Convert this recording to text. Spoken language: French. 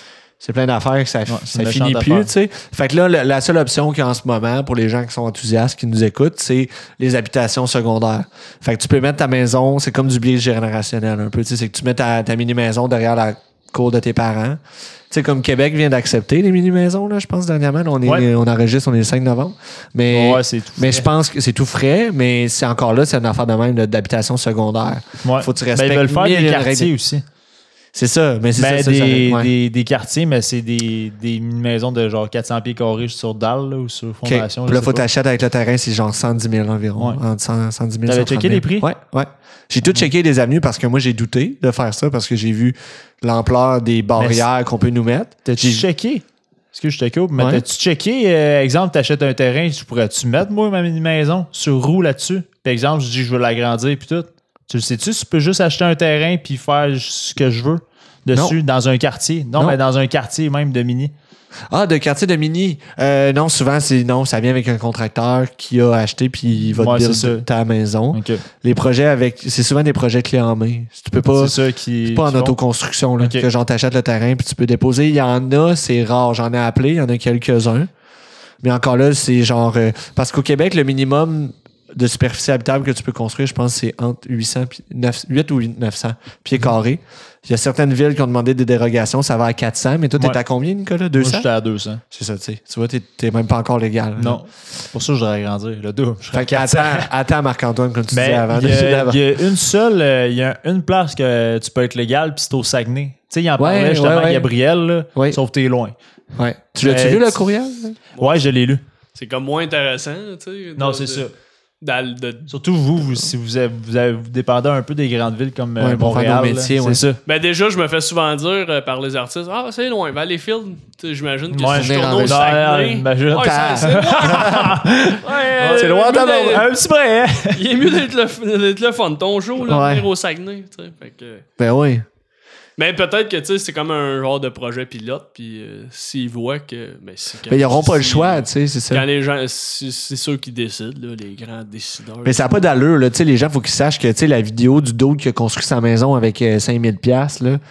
c'est plein d'affaires que ça, c'est ça une finit méchante plus, affaire. tu sais. Fait que là, la, la seule option qu'il y a en ce moment pour les gens qui sont enthousiastes, qui nous écoutent, c'est les habitations secondaires. Fait que tu peux mettre ta maison, c'est comme du biais générationnel un peu, tu sais. C'est que tu mets ta, ta mini-maison derrière la cour de tes parents. Tu sais, comme Québec vient d'accepter les mini-maisons, là, je pense, dernièrement. Là, on, est, Ouais. on enregistre, on est le 5 novembre. Mais, Ouais, c'est tout mais frais. je pense que c'est tout frais, mais c'est encore là, c'est une affaire de même là, d'habitation secondaire. Ouais. Faut que tu Ben, respectes ils veulent faire mille et des une quartiers règles. aussi. C'est ça, mais c'est Ben, ça, ça, ça, des, ouais. des, des quartiers, mais c'est des, des maisons de genre 400 pieds carrés sur dalle là, ou sur OK. fondation. Puis je là, sais faut pas. t'acheter avec le terrain, c'est genre 110 000 environ. Ouais. Entre 100, 110 000, T'avais 130 checké 000. les prix? Ouais, ouais. J'ai tout checké les avenues parce que moi, j'ai douté de faire ça parce que j'ai vu l'ampleur des barrières qu'on peut nous mettre. T'as-tu J'ai- checké? Est-ce que je te coupe? Mais Ouais. t'as-tu checké, euh, exemple, t'achètes un terrain, tu pourrais-tu mettre, moi, ma mini-maison sur roue là-dessus? Par exemple, je dis, je veux l'agrandir, puis tout. Tu le sais-tu, tu peux juste acheter un terrain puis faire ce que je veux dessus dans un quartier. Non, Non. mais dans un quartier même de mini. Ah, de quartier de mini. Euh, non, souvent, c'est non, ça vient avec un contracteur qui a acheté puis il va Ouais, te c'est ça. build ta maison. OK. Les projets avec. C'est souvent des projets clés en main. Tu peux pas. C'est ça qui. C'est pas en qui font. autoconstruction, là, Ok. que genre t'achètes le terrain puis tu peux déposer. Il y en a, c'est rare. J'en ai appelé, il y en a quelques-uns. Mais encore là, c'est genre. euh, parce qu'au Québec, le minimum de superficie habitable que tu peux construire, je pense, c'est entre 800 puis 9 8 ou 900 Mhm. pieds carrés. Il y a certaines villes qui ont demandé des dérogations, ça va à 400, mais toi, t'es Ouais. à combien, Nicolas Moi, 200 j'étais à 200. C'est ça, tu sais. Tu vois, t'es- t'es même pas encore légal. là. Non. C'est pour ça que je devrais agrandir. Le double. Je serais Fait que attends, attends, Marc-Antoine, comme tu Ben, disais avant. Il y, a- d'avant. il y a une seule, euh, il y a une place que tu peux être légal, puis c'est au Saguenay. Tu sais, il en parlait justement ouais, ouais. à Gabriel, là, Oui. sauf que t'es loin. Ouais. Tu l'as-tu Euh, lu, le tu- courriel? Ouais, je l'ai lu. C'est comme moins intéressant, tu sais. Non, de- c'est de- ça. d'aller- de- Surtout vous, vous- si vous, avez- vous, avez- vous dépendez un peu des grandes villes comme euh, Ouais, pour faire nos Montréal. là, métiers, c'est ouais. ça. Ben déjà, je me fais souvent dire euh, par les artistes Ah, c'est loin, Valleyfield. Tu sais, J'imagine que Ouais, si je venir tourne en au vélo. Saguenay. Ouais, imagine. ouais, c'est- c'est loin. Ouais, C'est euh, loin mieux d'être- Un petit près, hein? Il est mieux d'être le, d'être le fun, ton show, là, Ouais. venir au Saguenay. tu sais, fait que- Ben oui. Mais peut-être que tu sais, c'est comme un genre de projet pilote, puis euh, s'ils voient que. Ben, c'est quand- Mais ils n'auront pas le si- choix, tu sais, c'est ça. Quand les gens. C'est c'est ceux qui décident, là, les grands décideurs. Mais ça n'a pas d'allure, là. Tu sais, les gens, faut qu'ils sachent que, tu sais, la vidéo du dude qui a construit sa maison avec euh, 5000 pièces là.